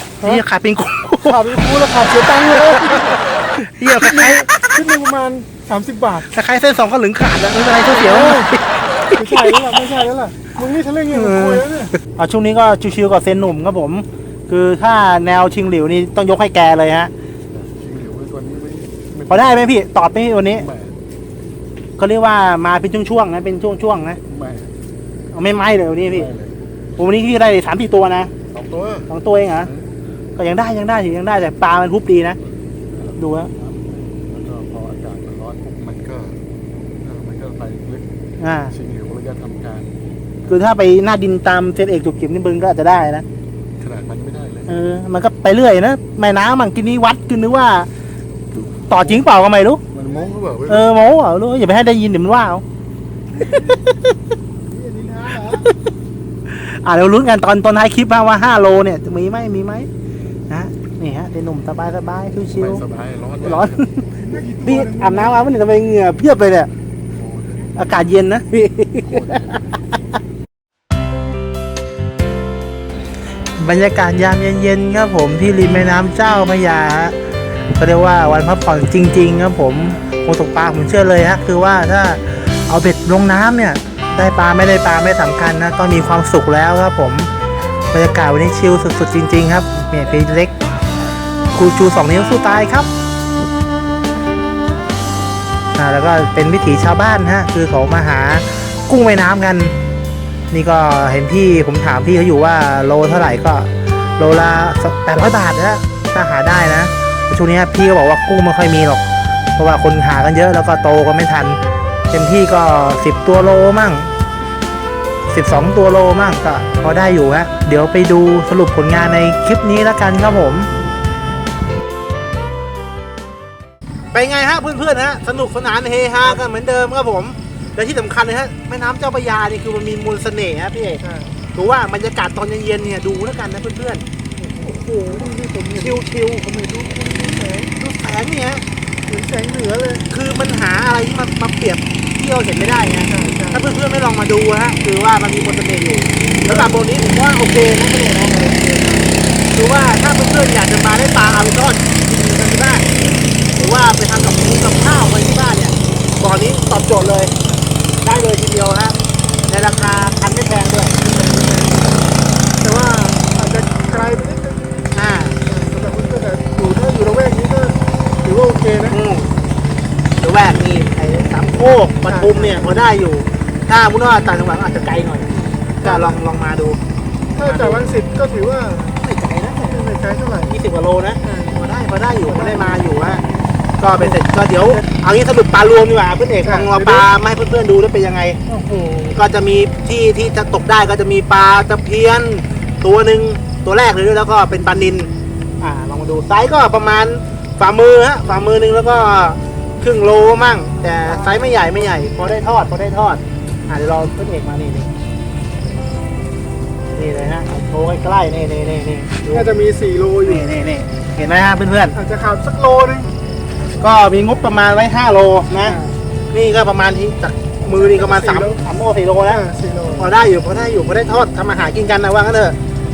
นี่ขาดเป็นครูขาดไปคูแล้วขาดเสียตังค์เลยเฮียคล้ายขึ้นหนึ่งประมาณ30บาทๆคล้ายๆเส้นสองก็หลึงขาดแล้วไม่เป็นไรเสียวไม่ใช่แล้วล่ะไม่ใช่แล้วล่ะมึงนี่ทะลึ่งอย่างกับคุยแล้วเนี่ยๆเอาช่วงนี้ก็ชิวๆกับเซนหนุ่มครับผม คือถ้าแนวชิงหลิวนี่ต้องยกให้แกเลยฮะพอได้ไหมพี่ตอบไหมพี่วันนี้เขาเรียกว่ามาเป็นช่วงๆนะเป็นช่วงๆนะไม่เอาไม่ไหมเลยวันนี้พี่ วันนี้พี่ได้สามสี่ตัวนะสองตัวสองตัวเองเหรอก็ยังได้ยังได้ถือยังได้แต่ปลามันทุบดีนะดูแล้วแล้วก็พออากาศมันร้อนปุ๊บมันก็เออมันก็ไปลึกอ่าชิงเหลวระยะทำการ คือถ้าไปหน้าดินตามเซตเอกจุกจิบนี่บึงก็อาจจะได้นะขนาดมันยังไม่ได้เลยเออมันก็ไปเรื่อยนะแม่น้ำมันกินนี้วัดกินนึกว่า ต่อจริงเปล่าก็ไม่รู้มันม้งหรือเปล่าเว้ยเออโม้เหรอรู้อย่าไปให้ได้ยินเดี๋ยวมันว่าเอา อ่าเดี๋ยวลุ้นกันตอนตอนท้ายคลิปนะว่าห้าโลเนี่ยจะมีไหมมีไหมนะนี่ฮะเป็นหนุ่มสบายสบายๆชิวไม่ๆสบายร้อนร้อนพี่อาบน้ำมาวันนี้ทำไมเหงื่อเพียบเลยเนี่ยอากาศเย็นนะพี่บรรยากาศยามเย็นๆครับผมที่ริมแม่น้ำเจ้าพระยาฮะก็เรียกว่าวันพักผ่อนจริง ๆ ครับผมคงตกปลาผมเชื่อเลยฮะคือว่าถ้าเอาเบ็ดลงน้ำเนี่ย ได้ปลาไม่ได้ปลาไม่สำคัญนะก็มีความสุขแล้วครับผมบรรยากาศวันนี้ชิลสุดๆจริง ๆ ครับเมียพีเล็กครูชูสองนิ้วสู้ตายครับแล้วก็เป็นวิถีชาวบ้านฮะคือเขามาหากุ้งแม่น้ำกัน นี่ก็เห็นพี่ผมถามพี่เขาอยู่ว่าโลเท่าไหร่ก็โลละแปดร้อยบาทนะถ้าหาได้นะช่วงนี้พี่ก็บอกว่ากุ้งไม่ค่อยมีหรอก เพราะว่าคนหากันเยอะแล้วก็โตกันไม่ทัน เต็มที่ก็สิบตัวโลมั่งสิบสองตัวโลมั่งก็พอได้อยู่ฮะ เดี๋ยวไปดูสรุปผลงานในคลิปนี้แล้วกันครับผมไปไงฮะเพื่อนๆฮะสนุกสนานเฮฮากันเหมือนเดิมครับผมและที่สำคัญเลยฮะแม่น้ำเจ้าพระยานี่คือมันมีมนต์เสน่ห์ฮะพี่เอกใช่ดูว่าบรรยากาศตอนเย็นๆเนี่ยดูแล้วกันนะเพื่อนโอ้โหนี่ผมเห็นๆชิลผมเห็นดูแสงๆดูแสงเนี่ยฮะเหมือน แสงเหนือเลย คือมันหาอะไรที่มันมาเปรียบเที่ยวเห็นไม่ได้ไงใช่ใช่ ถ้าเพื่อนๆไม่ลองมาดูฮะคือว่ามันมีมนต์เสน่ห์อยู่แล้วแบบโบนี้ผมว่าโอเคนะพี่เอกนะคือว่าถ้าเพื่อนๆอยากจะมาได้ปลาอารุณทอดกินกันที่บ้านหรือว่าไปทำกับหมูกับข้าวไว้ที่บ้านเนี่ยบ่อนี้ตอบโจทย์เลย ได้เลยทีเดียวฮะในราคาพันไม่แพงด้วยแต่ว่าอาจจะไกลไปนิดนึง อ่า สำหรับเพื่อนๆแต่อยู่ถ้าอยู่ระแวกนี้ก็ ถือว่าโอเคนะอืมเดี๋ยวแวกนี่ไอ้สามโคกปทุมเนี่ยพอได้อยู่ ถ้ามุนว่าต่างจังหวัดอาจจะไกลหน่อย ก็ลองลองมาดูถ้าจากวันสิบก็ถือว่าไม่ไกลนะไม่ไกลเท่าไหร่ยี่สิบกว่าโลนะพอได้พอได้อยู่พอได้มาอยู่ฮะก็เป็นเสร็จก็เดี๋ยวเอางี้สรุปปลารวมดีกว่าเพื่อนเอกลองเอาปลามาให้เพื่อนๆดูแล้วเป็นยังไงโอ้โหก็จะมีที่ที่จะตกได้ก็จะมีปลาตะเพียนตัวหนึ่งตัวแรกเลยด้วยแล้วก็เป็นปลานินอ่าลองมาดูไซส์ก็ประมาณ ฝ่ามือฮะฝ่ามือหนึ่งแล้วก็ครึ่งโลมั่ง แต่ไซส์ไม่ใหญ่ไม่ใหญ่ พอได้ทอดพอได้ทอดอ่าเดี๋ยวรอเพื่อนเอกมานี่นี่นี่เลยฮะโชว์ใกล้ๆนี่นี่นี่นี่ดูน่าจะมีสี่โลอยู่นี่นี่นี่เห็นไหมฮะเพื่อนอาจจะขาดสักโลนึงๆก็มีงบประมาณไว้5โลนะ นี่ก็ประมาณที่จากมือนี่ก็ประมาณสามสามโลสี่โลแล้วอ่าสี่โลพอได้อยู่พอได้อยู่พอได้ทอดทำอาหารกินกันนะว่างั้นเถอะ